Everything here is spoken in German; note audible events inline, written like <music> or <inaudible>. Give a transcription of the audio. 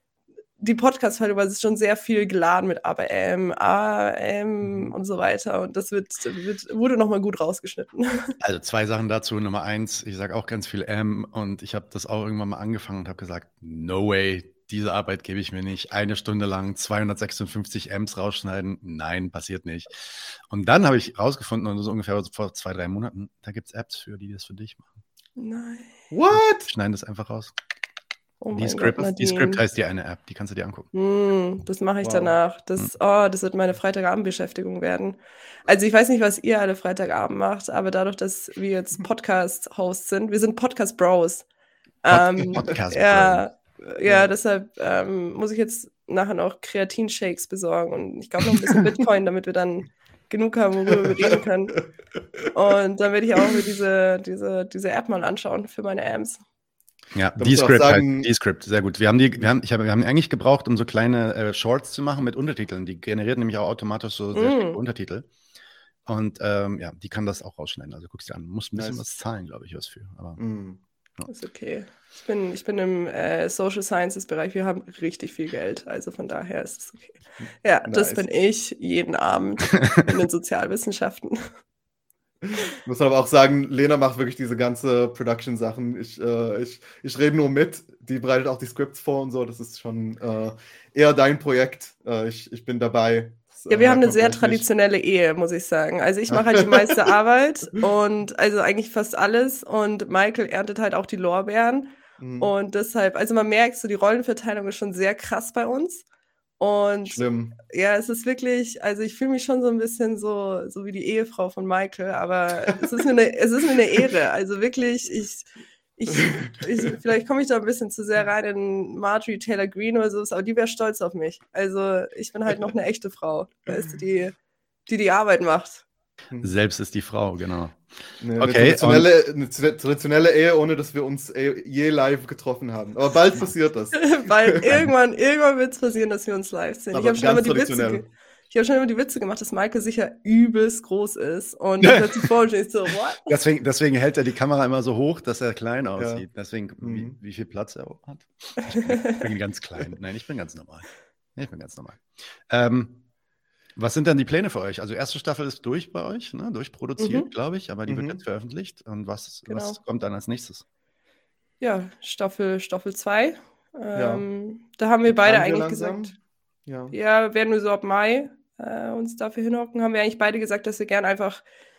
die Podcast-Folge war schon sehr viel geladen mit ah, ähm Mhm. und so weiter und das wird, wird wurde nochmal gut rausgeschnitten. <laughs> Also zwei Sachen dazu. Nummer eins, ich sage auch ganz viel M und ich habe das auch irgendwann mal angefangen und habe gesagt, no way, diese Arbeit gebe ich mir nicht. Eine Stunde lang 256 M's rausschneiden, nein, passiert nicht. Und dann habe ich rausgefunden, und so ungefähr vor zwei, drei Monaten, da gibt es Apps für, die das für dich machen. Nein. What? Schneiden das einfach raus. Oh die, Gott, Script, die Nadine. Script heißt die eine App, die kannst du dir angucken. Hm, das mache ich Wow. danach. Das, oh, das wird meine Freitagabendbeschäftigung werden. Also ich weiß nicht, was ihr alle Freitagabend macht, aber dadurch, dass wir jetzt <laughs> Podcast-Hosts sind, wir sind Podcast-Bros. Ähm, Podcast ja, ja, Ja. deshalb ähm, muss ich jetzt nachher noch Kreatin-Shakes besorgen und ich glaube noch ein bisschen <laughs> Bitcoin, damit wir dann genug haben, worüber wir reden können. <laughs> Und dann werde ich auch mir diese, diese, diese App mal anschauen für meine Amps. Ja, Descript heißt Descript, sehr gut. Wir haben die, wir haben, ich habe, wir haben die eigentlich gebraucht, um so kleine äh, Shorts zu machen mit Untertiteln. Die generiert nämlich auch automatisch so sehr Mm. viele Untertitel. Und ähm, ja, die kann das auch rausschneiden. Also guckst dir an. Muss ein bisschen Nice. was zahlen, glaube ich, was für. Aber Mm. Ist okay. Ich bin, ich bin im äh, Social Sciences Bereich. Wir haben richtig viel Geld. Also von daher ist es okay. Ja, das Nice. bin ich jeden Abend in den Sozialwissenschaften. <laughs> Ich <laughs> muss aber auch sagen, Lena macht wirklich diese ganze Production-Sachen. Ich, äh, ich, ich rede nur mit, die bereitet auch die Scripts vor und so. Das ist schon äh, eher dein Projekt. Äh, ich, ich bin dabei. Das, Ja, äh, wir haben eine sehr traditionelle Ehe, muss ich sagen. Also ich mache halt die meiste <laughs> Arbeit und also eigentlich fast alles und Michael erntet halt auch die Lorbeeren. Mhm. Und deshalb, also man merkt so, die Rollenverteilung ist schon sehr krass bei uns. Und Schlimm. ja, es ist wirklich, also ich fühle mich schon so ein bisschen so, so wie die Ehefrau von Michael, aber es ist mir eine, es ist mir eine Ehre. Also wirklich, ich, ich, ich vielleicht komme ich da ein bisschen zu sehr rein in Marjorie Taylor Greene oder so, aber die wäre stolz auf mich. Also ich bin halt noch eine echte Frau, weißt du, die, die die Arbeit macht. Selbst ist die Frau, genau. Eine, Okay, eine, traditionelle, eine tra- traditionelle Ehe, ohne dass wir uns eh- je live getroffen haben. Aber bald <laughs> passiert das. <laughs> Weil <laughs> irgendwann, irgendwann wird es passieren, dass wir uns live sehen. Aber ich habe schon immer die Witze, ich habe schon immer die Witze gemacht, dass Maike sicher übelst groß ist. Und plötzlich vor und ich so, what? Deswegen, deswegen hält er die Kamera immer so hoch, dass er klein aussieht. Ja. Deswegen, mhm. wie, wie, viel Platz er hat. Ich bin, ich bin ganz klein. Nein, ich bin ganz normal. Ich bin ganz normal. Ähm, was sind dann die Pläne für euch? Also erste Staffel ist durch bei euch, ne? durchproduziert, mhm. glaube ich, aber die mhm. wird jetzt veröffentlicht. Und was, genau. was kommt dann als nächstes? Ja, Staffel 2. Staffel zwei. ähm, ja. Da haben wir beide eigentlich langsam. gesagt, ja. ja, werden wir so ab Mai äh, uns dafür hinhocken, haben wir eigentlich beide gesagt, dass wir gerne einfach,